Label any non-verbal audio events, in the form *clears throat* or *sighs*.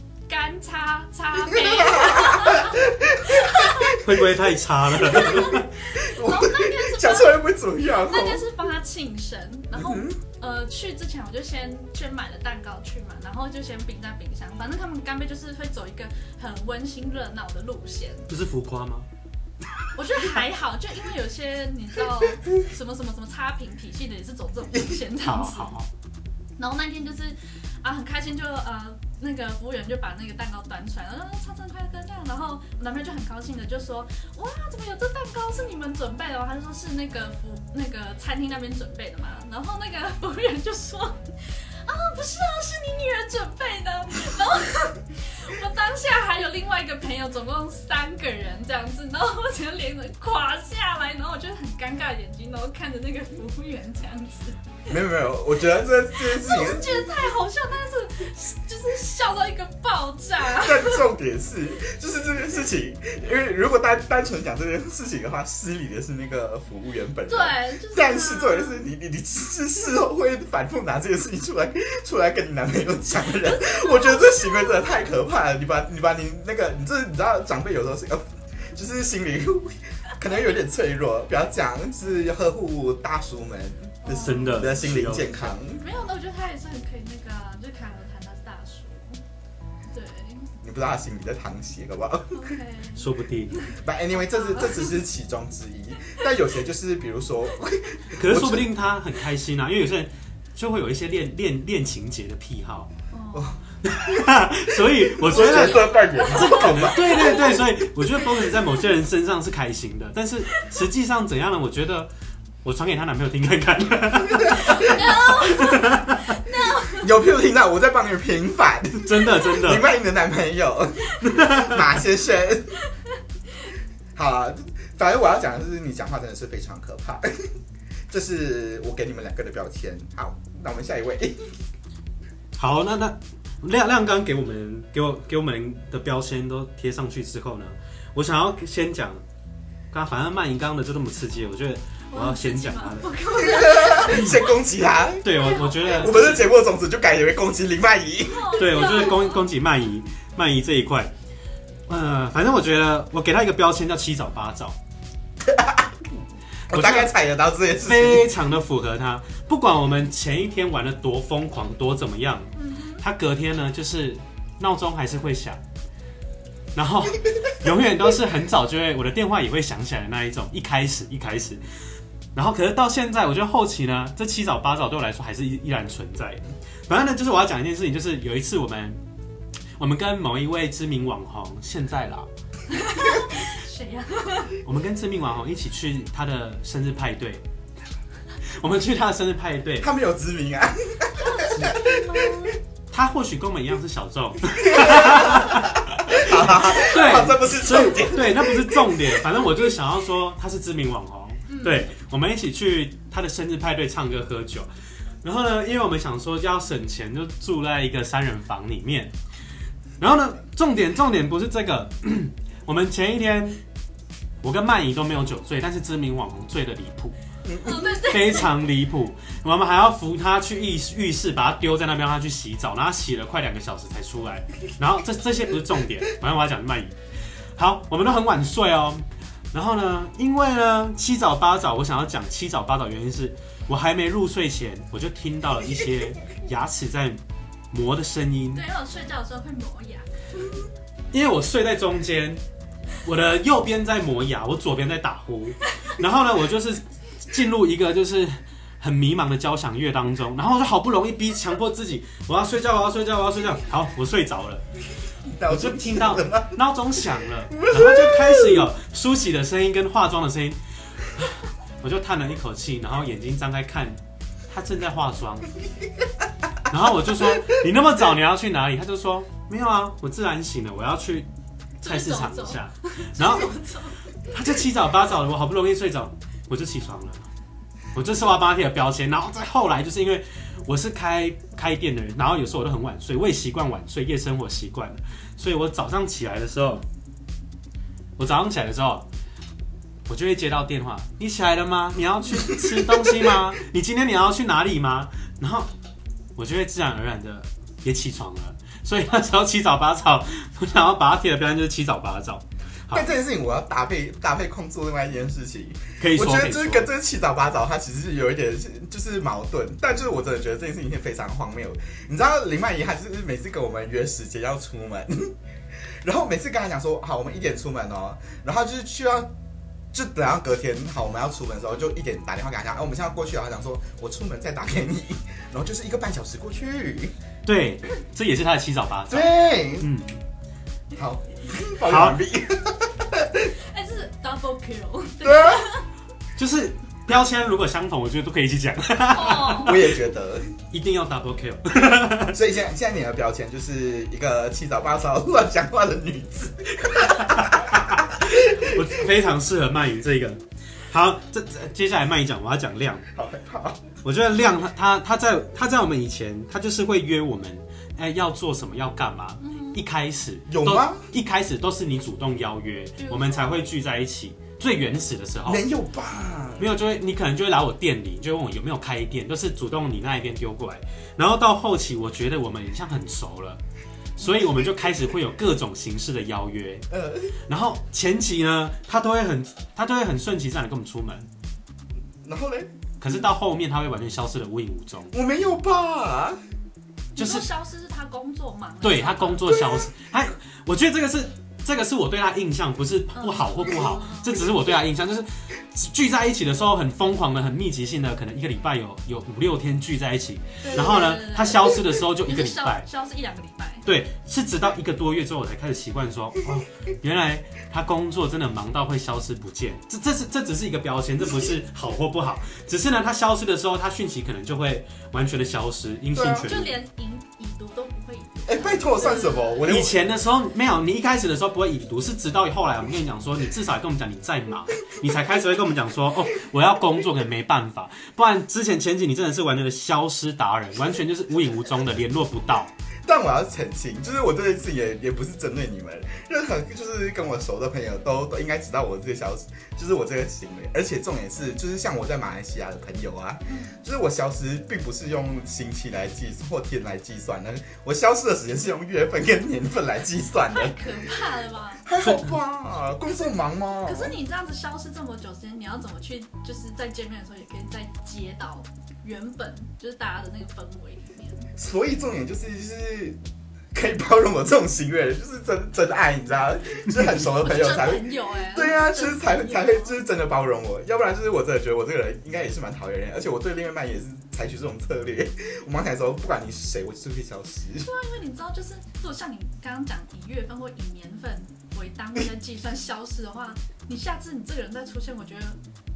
干叉叉 *laughs* 杯，啊会不会太差了？ *laughs* 然后那天是讲帮出来会不会怎么样？哦那天是帮他庆生，然后、呃去之前我就先先买了蛋糕去嘛，然后就先冰在冰箱，反正他们干杯就是会走一个很温馨热闹的路线，不是浮夸吗？我觉得还好，就因为有些你知道什么什么什么差评体系的也是走这种路线这样好子。好好，然后那天就是啊，很开心就，呃那个服务员就把那个蛋糕端出来，然后说唱唱快歌这样，然后我男朋友就很高兴的就说哇，怎么有这蛋糕是你们准备的吗？他就说是那个服那个餐厅那边准备的嘛。然后那个服务员就说啊，不是啊，是你女儿准备的。然后我当下还有另外一个朋友，总共三个人这样子，然后我整个脸垮下来，然后我就很尴尬的眼睛，然后看着那个服务员这样子。没有没有，我觉得这这件事我情就，觉得太好笑，但是就是笑到一个爆炸。但重点是，就是这件事情，因为如果单单纯讲这件事情的话，失礼的是那个服务员本人。。对，就是他。啊但是重点是你你你是事后会反复拿这件事情出来出来跟你男朋友讲的人，我觉得这行为真的太可怕了。你把你把你那个你这你知道长辈有时候是呃，就是心里可能有点脆弱，不要讲，就是要呵护大叔们真的的心灵需要健康。没有的，我觉得他也是很可以那个啊，就是侃侃谈他是大叔。对你不知道他心里在淌血，好不 *laughs* 好？ ，OK， *laughs* 说不定。 But anyway，这是这只是其中之一， *laughs* 但有些就是比如说，可是说不定他很开心啊，因为有些人就会有一些恋恋恋情节的癖好，哦， *laughs* 所以我觉所以得角色扮演这个吧，对对对，所以我觉得 focus 在某些人身上是开心的，但是实际上怎样呢？我觉得我传给她男朋友听看看。 *laughs* 有没有听到我在帮你平 *laughs* 反？真的真你的，卖你的男朋 *laughs* 友马先生。好啊，反正我要讲的就是你讲话真的是非常可怕， *laughs* 这是我给你们两个的标签。好，那我们下一位， *laughs* 好，那那亮亮刚给我们给我给我们的标签都贴上去之后呢，我想要先讲，刚反正曼莹刚刚的就这么刺激，我觉得我要先讲他的我先攻击他。对我，我觉得我们的节目的宗旨就改为攻击林曼怡，对，我就是攻攻击曼怡，曼怡这一块，呃，反正我觉得我给他一个标签叫七早八早，我大概猜得到这件事情。非常的符合他。不管我们前一天玩的多疯狂，多怎么样，他隔天呢就是闹钟还是会响，然后 *laughs* 永远都是很早就会，我的电话也会响起来的那一种。一开始一开始，然后可是到现在，我觉得后期呢，这七早八早对我来说还是依依然存在的。反正呢，就是我要讲一件事情，就是有一次我们我们跟某一位知名网红，现在啦，谁呀？我们跟致命哦网红一起去他的生日派 *laughs* 对，我们去他的生日派对，他没有知名啊， *laughs* 他或许跟我们一样是小众，好，对，这不是所以重点。对，那不是重点，反正我就是想要说他是知名网红，哦对，我们一起去他的生日派对唱歌喝酒，然后呢，因为我们想说要省钱，就住在一个三人房里面，然后呢，重点重点不是这个， *clears throat* 我们前一天我跟曼怡都没有酒醉，但是知名网红醉的离谱。哦，对对，非常离谱。我们还要扶他去浴浴室，把他丢在那边，让他去洗澡，然后他洗了快两个小时才出来。然后这这些不是重点，反正我要讲慢饮。好，我们都很晚睡哦。然后呢，因为呢七早八早，我想要讲七早八早，原因是我还没入睡前，我就听到了一些牙齿在磨的声音。对，让我睡觉的时候会磨牙。 *laughs* 因为我睡在中间，我的右边在磨牙，我左边在打呼，然后呢，我就是进入一个就是很迷茫的交响乐当中，然后我就好不容易逼强迫自己，我要睡觉，我要睡觉，我要睡觉，好，我睡着了，那我就 *laughs* 听到闹钟响了，然后就开始有梳洗的声音跟化妆的声音， *sighs* 我就叹了一口气，然后眼睛张开看，他正在化妆，然后我就说你那么早你要去哪里？他就说没有啊，我自然醒了，我要去菜市场一下，然后他就七早八早的，我好不容易睡着，我就起床了。我就是挖巴铁的标签，然后再后来就是因为我是开开店的人，然后有时候我都很晚睡，我也习惯晚睡，夜生活习惯了，所以我早上起来的时候，我早上起来的时候，我就会接到电话，你起来了吗？你要去吃东西吗？ *laughs* 你今天你要去哪里吗？然后我就会自然而然的也起床了，所以那时候七早八早，我想要把它贴的标签就是七早八早，好但这件事情我要搭配搭配控制另外一件事情，可以我说觉可得以就说是，跟这个七早八早，它其实是有一点是就是矛盾，但就是我真的觉得这件事情是非常荒谬。你知道林曼怡她就是每次跟我们约时间要出门， *laughs* 然后每次跟她讲说好我们一点出门哦，然后就是去到就等到隔天好我们要出门的时候就一点打电话给她讲，哎、我们现在要过去了，她讲说我出门再打给你，然后就是一个半小时过去，对，这也是他的七早八早，对，嗯。好，抱怨完毕，哎，这是 double kill。对啊，就是标签如果相同，我觉得都可以一起讲， *laughs* 哦，我也觉得。一定要 double kill。 *laughs* 所以现在现在你的标签就是一个七早八早乱讲话的女子。我非常适合鳗鱼这个。好，这这接下来鳗鱼讲，我要讲亮。好害怕。我觉得亮他他他在他在我们以前，他就是会约我们，哎、要做什么要干嘛。一开始有都吗？嗯一开始都是你主动邀约，我们才会聚在一起。最原始的时候，没有吧？没有，就会你可能就会来我店里，就会问我有没有开店，都是主动你那一边丢过来。然后到后期，我觉得我们已经很熟了，所以我们就开始会有各种形式的邀约。呃，然后前期呢，他都会很他都会很顺其自然的跟我们出门，然后呢？可是到后面他会完全消失的无影无踪，我没有吧？就是你说消失是他工作忙。对他工作消失。他我觉得这个是这个是我对他印象，不是不好或不好，这只是我对他印象，就是聚在一起的时候很疯狂的、很密集性的，可能一个礼拜有有五六天聚在一起，对然后呢对对对，对他消失的时候就一你个是礼消拜。消失一两个礼拜。对，是直到一个多月之后，我才开始习惯说，哦，原来他工作真的忙到会消失不见。这这是这只是一个标签，这不是好或不好，只是呢，他消失的时候，他讯息可能就会完全的消失，音信对啊全就无。连已已读都不会已读。哎、拜托，算什么？我连以前的时候没有，你一开始的时候不会已读，是直到后来我们跟你讲说，你至少也跟我们讲你在忙， *laughs* 你才开始会跟我们讲说，哦，我要工作，可能没办法。不然之前前几你真的是完全的消失达人，完全就是无影无踪的，联络不到。但我要澄清，就是我这件事也也不是针对你们，任何就是跟我熟的朋友都都应该知道我这个小，就是我这个行为。而且重点是，就是像我在马来西亚的朋友啊，就是我消失并不是用星期来计或天来计算的，我消失的时间是用月份跟年份来计算的太。可怕了吧！还 *laughs* 好啊吧，工作忙吗？可是你这样子消失这么久时间，你要怎么去？就是在见面的时候，也可以再接到原本就是大家的那个氛围里面。所以重点就是就是可以包容我这种行为的人， *laughs* 就是真真爱，你知道，就是很熟的朋友真才会。朋友哎、对啊，就真是朋才友才会就是真的包容我，要不然就是我真的觉得我这个人应该也是蛮讨厌人，而且我对另一半也是采取这种策略。我忙起来的时候，不管你是谁，我就是会消失。因为你知道，就是如果像你刚刚讲以月份或以年份为单位在计算消失的话，你下次你这个人再出现，我觉得